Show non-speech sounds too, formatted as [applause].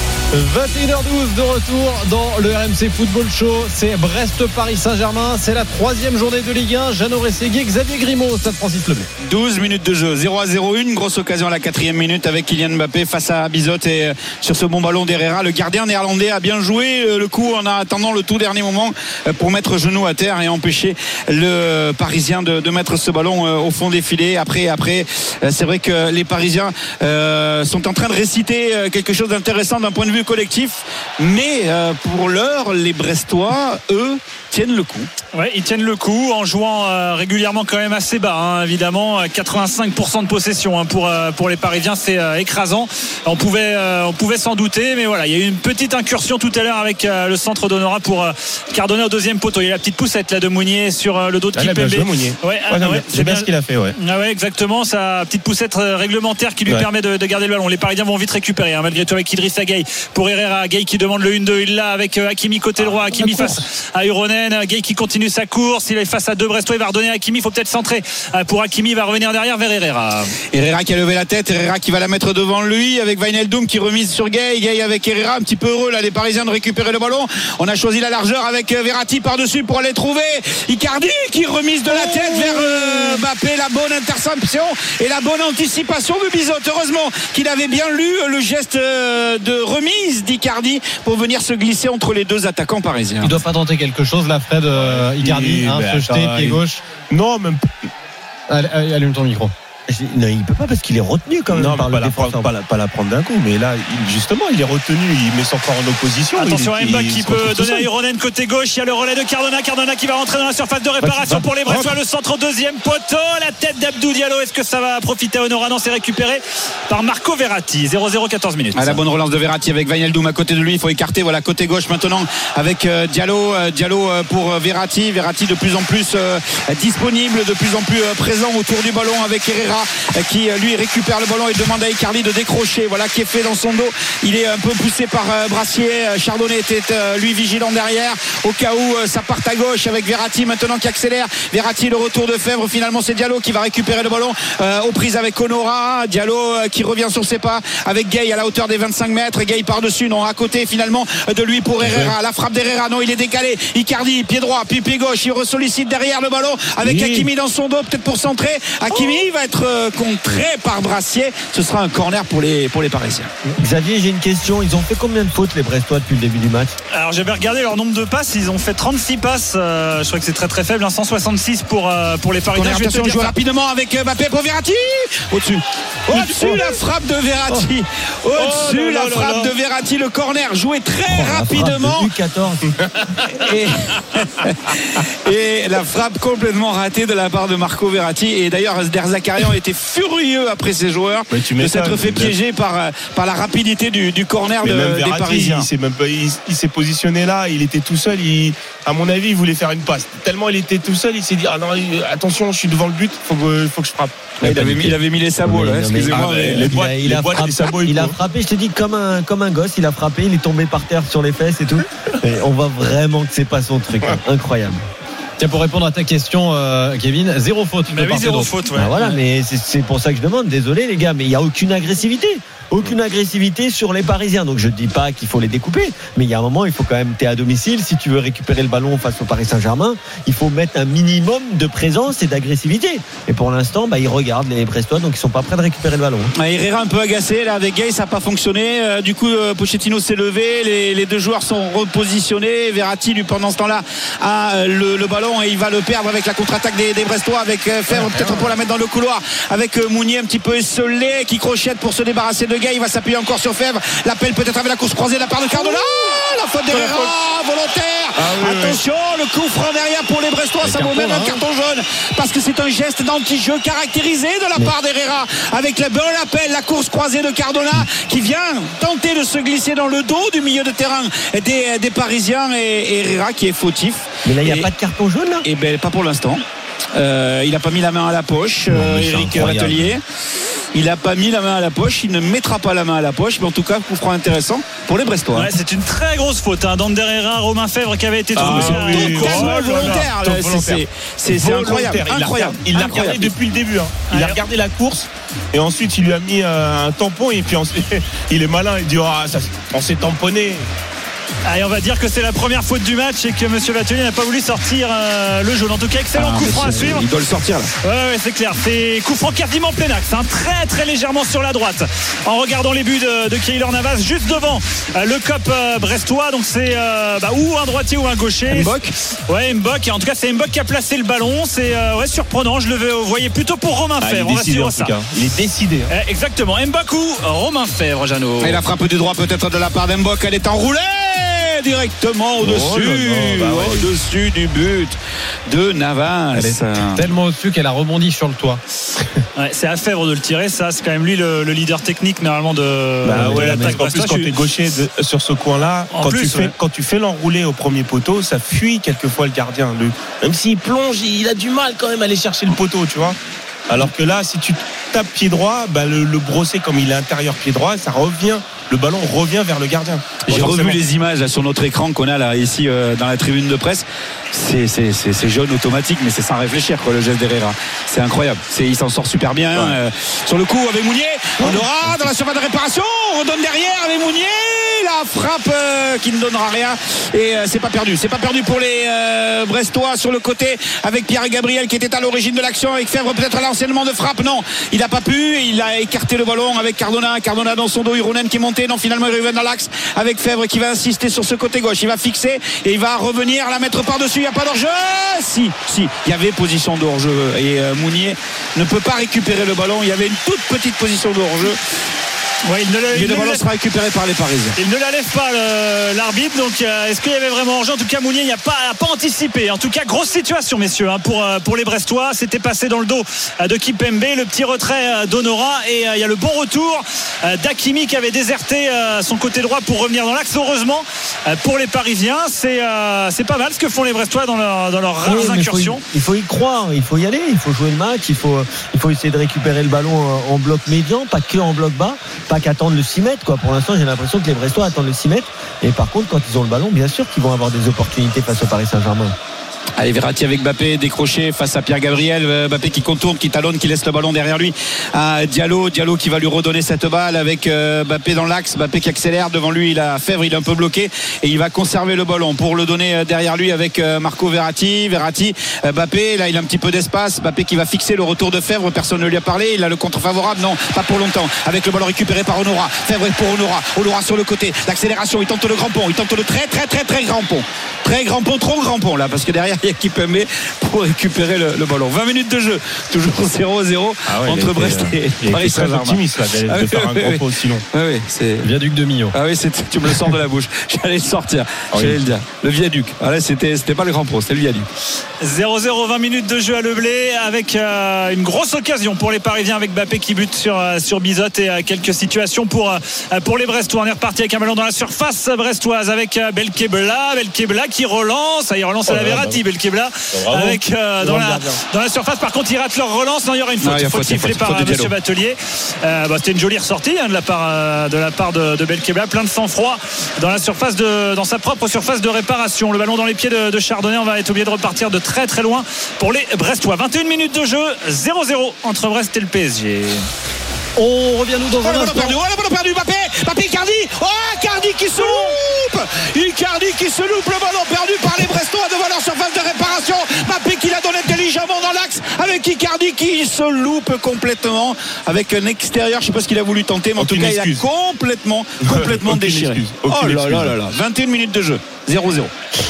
21h12 de retour dans le RMC Football Show. C'est Brest-Paris Saint-Germain. C'est la troisième journée de Ligue 1. Jeannot Rességuier, Xavier Grimaud au Stade Francis Leblay. 12 minutes de jeu, 0 à 0, une grosse occasion à la quatrième minute avec Kylian Mbappé face à Bizot et euh, sur ce bon ballon d'Herrera. Le gardien néerlandais a bien joué euh, le coup en attendant le tout dernier moment euh, pour mettre genou à terre et empêcher le Parisien de, mettre ce ballon au fond des filets. Après, après, c'est vrai que les Parisiens sont en train de réciter quelque chose d'intéressant d'un point de vue collectif, mais euh, pour l'heure, les Brestois, eux, tiennent le coup. Ouais, ils tiennent le coup en jouant euh, régulièrement quand même assez bas, hein, évidemment. Euh, 85% de possession hein, pour, euh, pour les Parisiens, c'est euh, écrasant. On pouvait, euh, on pouvait s'en douter, mais voilà, il y a eu une petite incursion tout à l'heure avec euh, le centre d'Honora pour euh, Cardona au deuxième poteau. Il y a la petite poussette là de Mounier sur euh, le dos de Ah, Mounier. Ouais, ah, Ouais, c'est bien ce qu'il a fait, ouais. ah ouais, exactement. Sa petite poussette euh, réglementaire qui lui Ouais. permet de, de garder le ballon. Les Parisiens vont vite récupérer, hein, malgré tout, avec Idrissa Gueye pour Herrera. Gueye qui demande le 1-2. Il l'a avec euh, Hakimi côté droit. Hakimi face à Gueye qui continue sa course. Il est face à deux Brestois. Il va redonner à Hakimi. Il faut peut-être centrer euh, pour Hakimi. Il va revenir derrière vers Herrera. Herrera qui a levé la tête, Herrera qui va la mettre devant lui avec Wijnaldum qui remise sur Gay, Gay avec Herrera un petit peu heureux là les Parisiens de récupérer le ballon. On a choisi la largeur avec euh, Verratti par-dessus pour aller trouver Icardi qui remise de la tête vers euh, Mbappé, la bonne interception et la bonne anticipation de Bizot. Heureusement qu'il avait bien lu le geste de remise d'Icardi pour venir se glisser entre les deux attaquants parisiens. Il doit pas tenter quelque chose là, Fred euh, Icardi, Oui, hein, se jeter, attends, pied gauche. Non, même allez, allume ton micro. Non, il peut pas parce qu'il est retenu quand même non, par pas, le la prendre, pas, la, pas la prendre d'un coup, mais là, il- justement, il est retenu, il met son corps en opposition. Attention à il, Mbappé qui peut donner à. Ironen côté gauche. Il y a le relais de Cardona. Cardona qui va rentrer dans la surface de réparation pour les Brestois. Le centre au deuxième poteau. La tête d'Abdou Diallo. Est-ce que ça va profiter à Honora Non, c'est récupéré par Marco Verratti. 0-0, 14 minutes. À la bonne relance de Verratti avec Wijnaldum à côté de lui, il faut écarter. Voilà côté gauche maintenant avec euh, Diallo, Euh, Diallo euh, pour Verratti, Verratti de plus en plus euh, disponible, de plus en plus euh, présent autour du ballon avec Herrera qui euh, lui récupère le ballon et demande à Icardi de décrocher. Voilà qui est fait dans son dos. Il est un peu poussé par euh, Brassier. Euh, Chardonnay était lui vigilant derrière au cas où ça parte à gauche avec Verratti maintenant qui accélère. Verratti le retour de Fèvre. Finalement c'est Diallo qui va récupérer le ballon aux prises avec Honora. Diallo qui revient sur ses pas avec Gay à la hauteur des 25 mètres. Gay par-dessus, non, à côté finalement de lui pour Herrera. La frappe d'Herrera, non, il est décalé. Icardi, pied droit, puis pied gauche. Il ressollicite derrière le ballon avec Oui. Hakimi dans son dos, peut-être pour centrer. Hakimi va être euh, contré par Brassier. Ce sera un corner pour les, pour les Parisiens. Xavier, j'ai une question. Ils ont fait combien de fautes les Brestois depuis le début du match? Alors j'avais regardé leur nombre de passes, ils ont fait 36 passes, euh, je crois que c'est très très faible, hein, 166 pour, euh, pour les Parisiens. Corner, Je vais te dire rapidement avec Mbappé pour Verratti. Au-dessus. Au-dessus, la frappe de Verratti. Au-dessus, Oh la frappe de Verratti. Le corner joué très Oh, rapidement. de U14. [laughs] et, [laughs] et la frappe complètement ratée de la part de Marco Verratti et d'ailleurs Der Zakarian était furieux après ses joueurs Mais tu de s'être fait piéger par, euh, par la rapidité du, du corner de- même des Verratti, Parisiens il s'est même pas- il, il s'est positionné là, il était tout seul. Il, à mon avis, il voulait faire une passe. Tellement il était tout seul, il s'est dit ah non, attention, je suis devant le but, faut que, faut que je frappe. il, avait mis, il avait mis les sabots là, excusez-moi Ah, les il a, les boîtes, frappé, les sabots, il il a faut. frappé, je te dis, comme un, comme un gosse, il a frappé, il est tombé par terre sur les fesses et tout. [laughs] Et on voit vraiment que c'est pas son truc. hein. Incroyable. Tiens, pour répondre à ta question, euh, Kevin, zéro faute. Bah oui, zéro faute, ouais. Ah, voilà, mais c'est- c'est pour ça que je demande. Désolé les gars, mais il n'y a aucune agressivité. Aucune agressivité sur les Parisiens. Donc je ne dis pas qu'il faut les découper, mais il y a un moment, il faut quand même, t'es à domicile, si tu veux récupérer le ballon face au Paris Saint-Germain, il faut mettre un minimum de présence et d'agressivité. Et pour l'instant, bah, ils regardent les Brestois, donc ils sont pas prêts de récupérer le ballon. hein. Ah, Herrera un peu agacé là avec Gay ça n'a pas fonctionné Euh, du coup euh, Pochettino s'est levé les, les deux joueurs sont repositionnés Verratti lui pendant ce temps là a euh, le, le ballon et il va le perdre avec la contre-attaque des, des Brestois avec Fèvre peut-être pour la mettre dans le couloir avec Mounier un petit peu esselé qui crochette pour se débarrasser de Gay il va s'appuyer encore sur Fèvre. L'appel peut-être avec la course croisée de la part de Cardona. La faute d'Herrera volontaire. Attention le coup franc derrière pour les Brestois. Ça vaut même un carton jaune. parce que c'est un geste d'anti-jeu caractérisé de la part d'Herrera. Avec le bon appel la course croisée de Cardona qui vient tenter de se glisser dans le dos du milieu de terrain des, des Parisiens et, et Herrera qui est fautif. Mais là, il n'y a Et- pas de carton jaune là? Et ben pas pour l'instant. Euh, il a pas mis la main à la poche, euh, Eric. Il n'a pas mis la main à la poche, il ne mettra pas la main à la poche, mais en tout cas, coup franc intéressant pour les Brestois. Ouais, c'est une très grosse faute. Hein. Dander Herrera, Romain Fèvre qui avait été trouvé. Ah, oui, Totalement oh volontaire, c'est- incroyable. Il l'a incroyable. regardé- Il l'a regardé depuis le début. hein. Il a regardé la course et ensuite il lui a mis euh, un tampon et puis ensuite, [laughs] il est malin. Il dit ah, ça, on s'est tamponné. Allez, on va dire que c'est la première faute du match et que Monsieur Batelier n'a pas voulu sortir euh, le jaune. En tout cas, excellent Ah, coup franc à suivre. Il doit le sortir là. Ouais, ouais, c'est clair. C'est coup franc quasiment plein axe. hein. Très, très légèrement sur la droite. En regardant les buts de, de Keylor Navas, juste devant euh, le cop euh, brestois. Donc c'est euh, bah, ou un droitier ou un gaucher. Mbok Ouais, Mbok. En tout cas, c'est Mbok qui a placé le ballon. C'est euh, ouais, surprenant. Je le voyais plutôt pour Romain Ah, il Fèvre. est On va décidé suivre en ça. cas. Il est décidé. hein. Eh, Exactement. Mbok ou Romain Fèvre, Jeannot? Et la frappe du droit peut-être de la part d'Embok, elle est enroulée directement au-dessus, Oh bah ouais. au-dessus du but de Navas. Elle est tellement au-dessus qu'elle a rebondi sur le toit. [laughs] Ouais, c'est à Fèvre de le tirer. Ça, c'est quand même lui le, le leader technique normalement de, Bah de l'attaque qu'en plus, quand tu es gaucher de- sur ce coin-là, En quand, plus, tu fais, ouais. quand tu fais l'enroulé au premier poteau, ça fuit quelquefois le gardien. Le- même s'il plonge, il a du mal quand même à aller chercher le poteau, tu vois. Alors que là, si tu tapes pied droit, bah, le, le brosser comme il est intérieur pied droit, ça revient. Le ballon revient vers le gardien. J'ai revu les images là, sur notre écran qu'on a là ici euh, dans la tribune de presse. C'est c'est- c'est- c'est jaune automatique, mais c'est sans réfléchir quoi le geste d'Herrera. C'est incroyable. C'est il s'en sort super bien. euh, sur le coup avec Mounier, on aura dans la surface de réparation, on redonne derrière avec Mounier. La frappe euh, qui ne donnera rien et euh, c'est pas perdu. C'est pas perdu pour les euh, Brestois sur le côté avec Pierre Gabriel qui était à l'origine de l'action avec Fèvre peut-être à l'enseignement de frappe. Non, il n'a pas pu. Il a écarté le ballon avec Cardona. Cardona dans son dos. Irounen qui est monté. Non, finalement il revient dans l'axe avec Fèvre qui va insister sur ce côté gauche. Il va fixer et il va revenir la mettre par-dessus. Il n'y a pas d'hors-jeu. Si, si. Il y avait position de hors-jeu et Mounier ne peut pas récupérer le ballon. Il y avait une toute petite position de. Ouais, il ne le- il ne sera récupéré par les Parisiens. Il ne la lève pas l'arbitre, donc euh, est-ce qu'il y avait vraiment enjeu En tout cas, Mounier n'a pas, a pas anticipé. En tout cas, grosse situation, messieurs, hein, pour, euh, pour les Brestois. C'était passé dans le dos euh, de Kipembe, le petit retrait d'Honora, et euh, il y a le bon retour d'Akimi qui avait déserté euh, son côté droit pour revenir dans l'axe. Heureusement, pour les Parisiens, c'est euh, c'est pas mal ce que font les Brestois dans, leur, dans leurs rares Oui, mais il faut y- incursions. Il faut y croire, il faut y aller, il faut jouer le match, il faut, il faut essayer de récupérer le ballon en bloc médian, pas que en bloc bas, pas qu'attendre le 6 mètres. Quoi. Pour l'instant, j'ai l'impression que les Brestois attendent le 6 mètres. Et par contre, quand ils ont le ballon, bien sûr qu'ils vont avoir des opportunités face au Paris Saint-Germain. Allez, Verratti avec Bappé décroché face à Pierre Gabriel. Euh, Bappé qui contourne, qui talonne, qui laisse le ballon derrière lui à Diallo. Diallo qui va lui redonner cette balle avec euh, Bappé dans l'axe. Bappé qui accélère devant lui. Il a Fèvre, il est un peu bloqué et il va conserver le ballon pour le donner euh, derrière lui avec Marco Verratti. Verratti, euh, Bappé, là il a un petit peu d'espace. Bappé qui va fixer le retour de Fèvre. Personne ne lui a parlé. Il a le contre favorable. Non, pas pour longtemps. Avec le ballon récupéré par Honora. Fèvre pour Honora. Honora sur le côté. L'accélération. Il tente le grand pont. Il tente le très très très très grand pont. Très grand pont, trop grand pont là parce que derrière il y a Kipembe pour récupérer le, le ballon. 20 minutes de jeu, toujours [laughs] 0-0 Ah ouais, il a entre Brest euh, et il a Paris Saint-Germain. optimiste là, de, Ah oui, faire un oui, grand oui. aussi long. Oui, oui, c'est. Viaduc de Millau. Ah oui, c'est- tu me le sors de la bouche. [laughs] J'allais le sortir. Ah. J'allais le dire. Le viaduc. Ah là, c'était, c'était pas le grand pro, c'était le viaduc. 0-0, 20 minutes de jeu à Leblé avec euh, une grosse occasion pour les Parisiens avec Bappé qui bute sur, euh, sur Bizot et euh, quelques situations pour, euh, pour les Brestois. On est reparti avec un ballon dans la surface brestoise avec euh, Belkebla. Belkebla qui relance. Ah, il relance à la Oh Verratti, Belkebla. bravo. Avec, euh, dans, la, gardien. dans la surface. Par contre, il rate leur relance. Non, il y aura une faute. Non, il sifflée faute, par faute de euh. Batelier. Euh, bah, C'était une jolie ressortie hein, de la part, de, la part de, de Belkebla. Plein de sang-froid dans la surface de, dans sa propre surface de réparation. Le ballon dans les pieds de, de Chardonnay. On va être obligé de repartir de très très loin pour les Brestois. 21 minutes de jeu, 0-0 entre Brest et le PSG. On revient nous dans Oh un le ballon instant. perdu, oh le ballon perdu, Bappé, Bappé Icardi, oh Icardi qui se loupe, Icardi qui se loupe, le ballon perdu par les Brestois devant avec Icardi qui se loupe complètement avec un extérieur, je sais pas ce qu'il a voulu tenter, mais en Aucune tout cas il a complètement, complètement [laughs] déchiré. excuse, Oh là là là là, 21 minutes de jeu, 0-0.